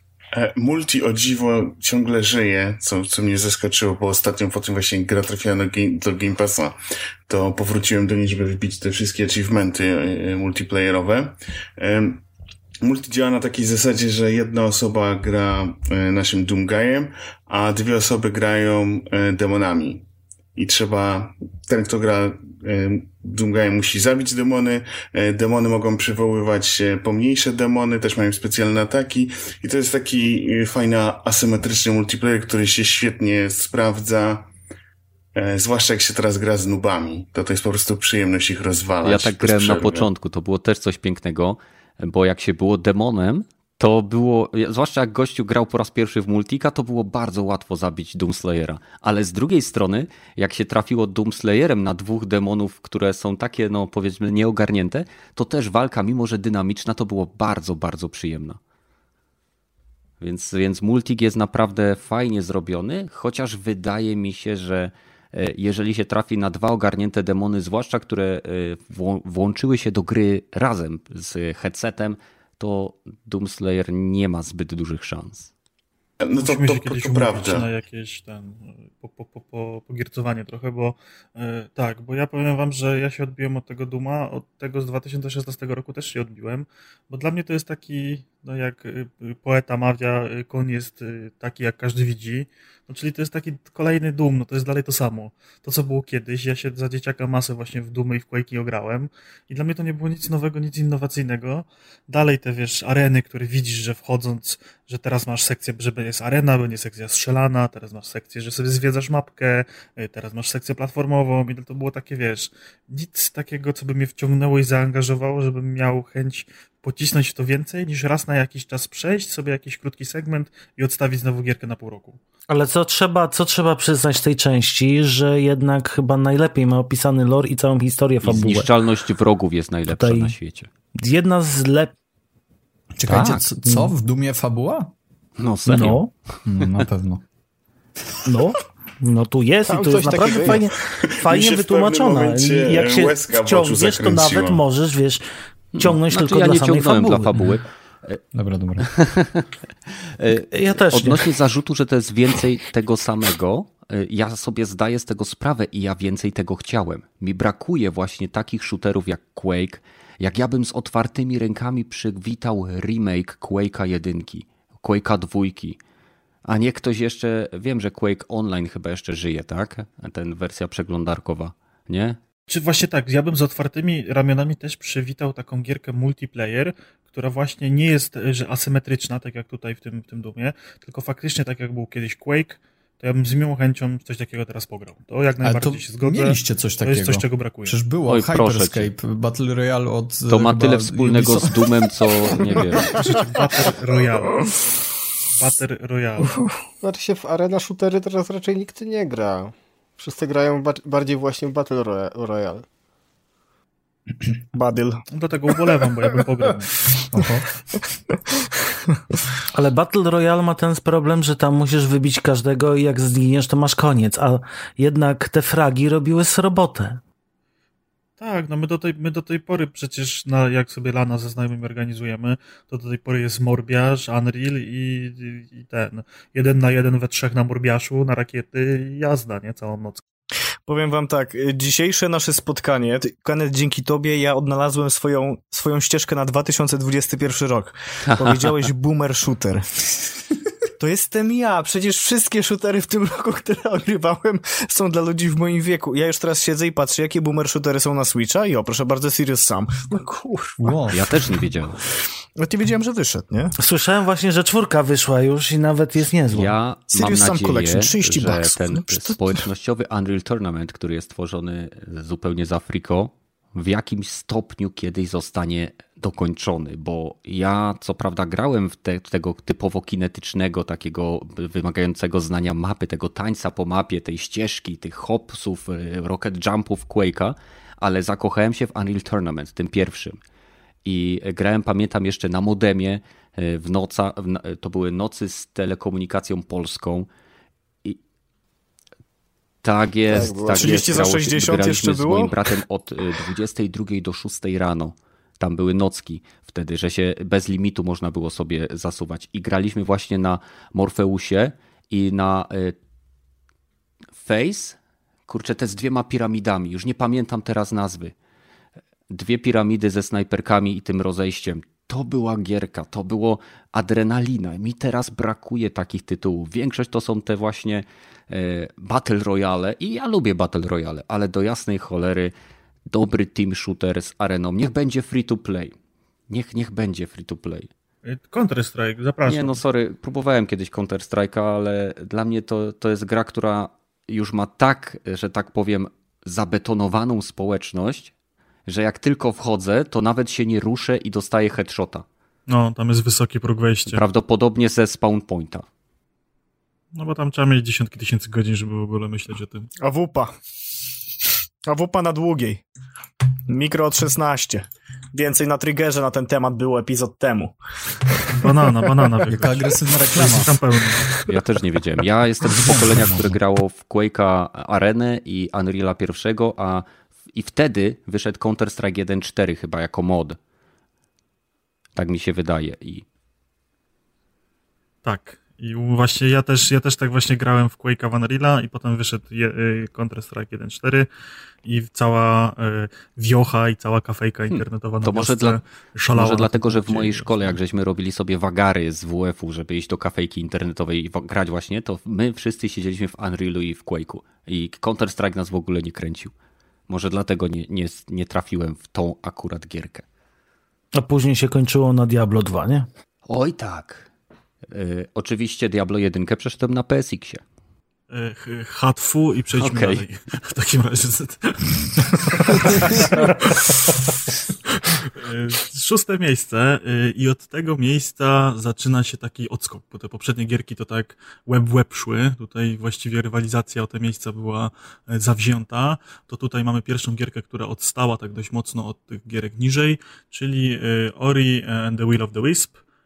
E, multi o dziwo ciągle żyje, co, co mnie zaskoczyło, bo ostatnio po tym właśnie gra trafiła do Game, do game Passa, to powróciłem do niej, żeby wybić te wszystkie achievementy e, multiplayerowe. E, multi działa na takiej zasadzie, że jedna osoba gra naszym Doomguyem, a dwie osoby grają demonami i trzeba, ten kto gra e, Doomguy musi zabić demony, e, demony mogą przywoływać pomniejsze demony, też mają specjalne ataki. I to jest taki e, fajny asymetryczny multiplayer, który się świetnie sprawdza, zwłaszcza jak się teraz gra z nubami, to to jest po prostu przyjemność ich rozwalać. Ja tak grałem na początku, to było też coś pięknego, bo jak się było demonem, to było, zwłaszcza jak gościu grał po raz pierwszy w Multika, to było bardzo łatwo zabić Doomslayera. Ale z drugiej strony, jak się trafiło Doomslayerem na dwóch demonów, które są takie, no powiedzmy, nieogarnięte, to też walka, mimo że dynamiczna, to było bardzo, bardzo przyjemna. Więc, więc Multik jest naprawdę fajnie zrobiony, chociaż wydaje mi się, że e, jeżeli się trafi na dwa ogarnięte demony, zwłaszcza które e, włączyły się do gry razem z headsetem, to Doomslayer nie ma zbyt dużych szans. No to, to, to, to prawda. na jakieś ten, po, po, po, po, pogiercowanie trochę, bo e, tak, bo ja powiem wam, że ja się odbiłem od tego Duma, od tego z 2016 roku też się odbiłem, bo dla mnie to jest taki, no jak y, y, poeta mawia, y, koń jest taki jak każdy widzi, no czyli to jest taki kolejny Doom, no to jest dalej to samo. To, co było kiedyś, ja się za dzieciaka masę właśnie w Dumy i w Quake'i ograłem i dla mnie to nie było nic nowego, nic innowacyjnego. Dalej te, wiesz, areny, które widzisz, że wchodząc, że teraz masz sekcję, że jest arena, będzie sekcja strzelana, teraz masz sekcję, że sobie zwiedzasz mapkę, teraz masz sekcję platformową i to było takie, wiesz, nic takiego, co by mnie wciągnęło i zaangażowało, żebym miał chęć pocisnąć to więcej niż raz na jakiś czas przejść sobie jakiś krótki segment i odstawić znowu gierkę na pół roku. Ale co trzeba, co trzeba przyznać tej części, że jednak chyba najlepiej ma opisany lore i całą historię fabuły. zniszczalność wrogów jest najlepsza Tutaj na świecie. Jedna z lep... Czekajcie, tak. co, co, w Dumie fabuła? No serio? No, no na pewno. No, no tu jest Tam i tu jest naprawdę fajnie, fajnie wytłumaczona. Jak się wciągniesz, to nawet możesz, wiesz, ciągnąć znaczy, tylko ja dla nie samej fabuły. dla fabuły. Dobra, dobra. ja też Odnośnie nie. zarzutu, że to jest więcej tego samego, ja sobie zdaję z tego sprawę i ja więcej tego chciałem. Mi brakuje właśnie takich shooterów jak Quake, jak ja bym z otwartymi rękami przywitał remake Quake'a 1, Quake'a 2, a nie ktoś jeszcze, wiem, że Quake Online chyba jeszcze żyje, tak? Ten wersja przeglądarkowa, nie? Czy właśnie tak, ja bym z otwartymi ramionami też przywitał taką gierkę multiplayer, która właśnie nie jest że asymetryczna, tak jak tutaj w tym, w tym Dumie, tylko faktycznie tak jak był kiedyś Quake, to ja bym z miłą chęcią coś takiego teraz pograł. To jak najbardziej to się zgodzę. Mieliście coś takiego. To jest coś, czego brakuje. Przecież było Oj, Hyperscape, Battle Royale od To ma tyle wspólnego Ubisoft. z Dumem, co nie wiem. Battle Royale. Battle Royale. Znaczy się w arena shootery teraz raczej nikt nie gra. Wszyscy grają bardziej właśnie w Battle Royale. Badyl. Do tego ubolewam, bo ja bym pograł. Ale Battle Royale ma ten problem, że tam musisz wybić każdego i jak zginiesz, to masz koniec, a jednak te fragi robiły z robotę. Tak, no my do tej, my do tej pory przecież, na, jak sobie lana ze znajomymi organizujemy, to do tej pory jest Morbiasz, Unreal i, i, i ten. Jeden na jeden we trzech na Morbiaszu, na rakiety jazda, nie? Całą noc. Powiem wam tak, dzisiejsze nasze spotkanie, dzięki tobie ja odnalazłem swoją, swoją ścieżkę na 2021 rok. Powiedziałeś boomer shooter. To jestem ja. Przecież wszystkie shootery w tym roku, które ogrywałem, są dla ludzi w moim wieku. Ja już teraz siedzę i patrzę, jakie boomer shootery są na Switcha i o, proszę bardzo, Sirius Sam. No kurwa. Wow. Ja też nie wiedziałem. No nie wiedziałem, że wyszedł, nie? Słyszałem właśnie, że czwórka wyszła już i nawet jest niezła. Ja Serious mam nadzieję, Collection, 30 że bucks. ten społecznościowy Unreal Tournament, który jest tworzony zupełnie z Afriko, w jakimś stopniu kiedyś zostanie dokończony, bo ja co prawda grałem w te, tego typowo kinetycznego, takiego wymagającego znania mapy, tego tańca po mapie, tej ścieżki, tych hopsów, e, rocket jumpów Quake'a, ale zakochałem się w Unreal Tournament, tym pierwszym. I grałem, pamiętam jeszcze na modemie, e, w noca, to były nocy z telekomunikacją polską, tak jest, tak, tak 30 jest. za 60 jeszcze było? z moim bratem od 22 y, do 6 rano. Tam były nocki wtedy, że się bez limitu można było sobie zasuwać. I graliśmy właśnie na Morfeusie i na y, Face. Kurczę, te z dwiema piramidami. Już nie pamiętam teraz nazwy. Dwie piramidy ze snajperkami i tym rozejściem. To była gierka, to było adrenalina. Mi teraz brakuje takich tytułów. Większość to są te właśnie E, Battle Royale i ja lubię Battle Royale, ale do jasnej cholery dobry team shooter z areną. Niech będzie free to play. Niech, niech będzie free to play. Counter-Strike, zapraszam. Nie, no sorry, próbowałem kiedyś Counter-Strike'a, ale dla mnie to, to jest gra, która już ma tak, że tak powiem, zabetonowaną społeczność, że jak tylko wchodzę, to nawet się nie ruszę i dostaję headshota. No, tam jest wysoki próg wejścia. Prawdopodobnie ze spawn pointa. No bo tam trzeba mieć dziesiątki tysięcy godzin, żeby w ogóle myśleć o tym. A wupa. A wupa na długiej. Mikro od 16. Więcej na triggerze na ten temat było epizod temu. Banana, banana. Jaka agresywna reklama. Tam pełno. Ja też nie wiedziałem. Ja jestem z pokolenia, które grało w Quake'a Arenę i Unreal'a pierwszego, a i wtedy wyszedł Counter-Strike 1.4 chyba jako mod. Tak mi się wydaje. I... Tak. I właśnie ja też, ja też tak właśnie grałem w Quake'a Vanilla i potem wyszedł y, Counter-Strike 1.4 i cała y, wiocha i cała kafejka hmm. internetowa to może, dla, może dlatego, że w mojej szkole, jak żeśmy robili sobie wagary z WF-u, żeby iść do kafejki internetowej i grać właśnie, to my wszyscy siedzieliśmy w Unrealu i w Quake'u i Counter-Strike nas w ogóle nie kręcił. Może dlatego nie, nie, nie trafiłem w tą akurat gierkę. A później się kończyło na Diablo 2, nie? Oj tak. Y, oczywiście Diablo 1 przeszedłem na PSX-ie. Y, hatfu i przejdźmy okay. dalej. W takim razie. Y, szóste miejsce i od tego miejsca zaczyna się taki odskok, bo te poprzednie gierki to tak web web szły. Tutaj właściwie rywalizacja o te miejsca była zawzięta. To tutaj mamy pierwszą gierkę, która odstała tak dość mocno od tych gierek niżej, czyli Ori and the Will of the Wisp E,